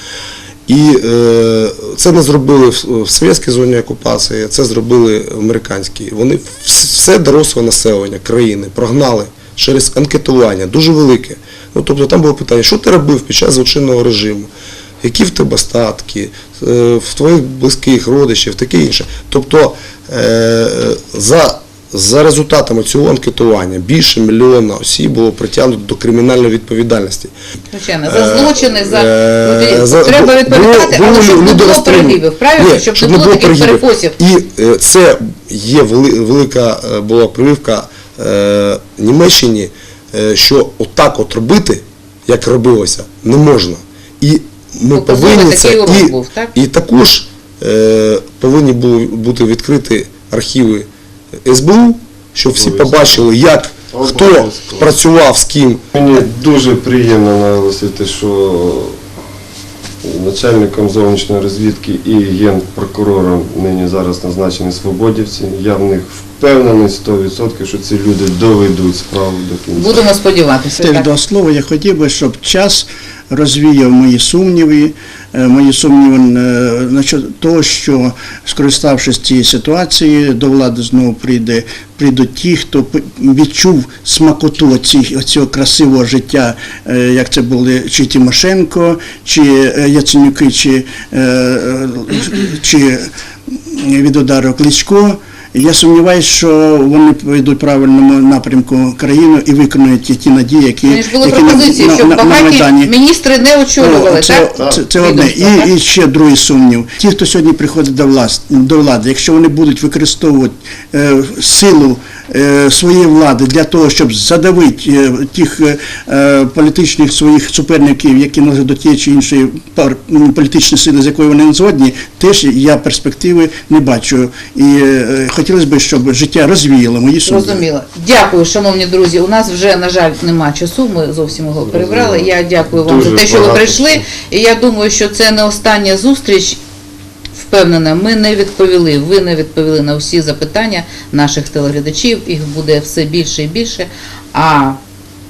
І е, це не зробили в, совєтській зоні окупації, це зробили в американській. Вони все доросле населення країни прогнали через анкетування, дуже велике. Ну, тобто там було питання, що ти робив під час злочинного режиму, які в тебе статки, е, в твоїх близьких родичів, таке інше. Тобто е, за, за результатами цього анкетування більше мільйона осіб було притягнуто до кримінальної відповідальності. Звичайно, за злочини, за, Е, за- треба відповідати, але щоб не було перегибів, правильно? Ні, щоб, не було таких перегибів. І е, це є велика е, була прививка е, Німеччині, е, що отак от робити, як робилося, не можна. І ми Ну, повинні це і, був, так? і також е, повинні були бути відкриті архіви СБУ, щоб всі побачили, як хто працював з ким. Мені дуже приємно наголосити, що начальником зовнішньої розвідки і генпрокурором нині зараз назначені свободівці. Я в них впевнений 100%, що ці люди доведуть справу до кінця. Будемо сподіватися. До слова, я хотів би, щоб час розвіяв мої сумніви, е, мої сумніви е, насчет того, що скориставшись цією ситуацією, до влади знову прийде, прийдуть ті, хто відчув смакоту оцього красивого життя, е, як це були чи Тимошенко, чи Яценюки, чи, чи від удару Кличко. Я сумніваюся, що вони пойдуть правильному напрямку країну і виконують ті, ті надії, які, ж були які на- пропозиції, на- щоб на- на Майдані. міністри не очолювали, це, так? це, це одне. І, і ще другий сумнів. Ті, хто сьогодні приходить до, влас, до влади, якщо вони будуть використовувати е, силу своєї влади для того, щоб задавити е, тих е, е, політичних своїх суперників, які належать до тієї чи іншої пар, політичної сили, з якою вони не згодні, теж я перспективи не бачу. І е, хотілося б, щоб життя розвіяло мої сумніви. Зрозуміло. Дякую, шановні друзі. У нас вже, на жаль, нема часу. Ми зовсім його перебрали. Я дякую вам Дуже за те, що ви прийшли. І я думаю, що це не остання зустріч. Впевнена, ми не відповіли. Ви не відповіли на всі запитання наших телеглядачів. Їх буде все більше і більше. А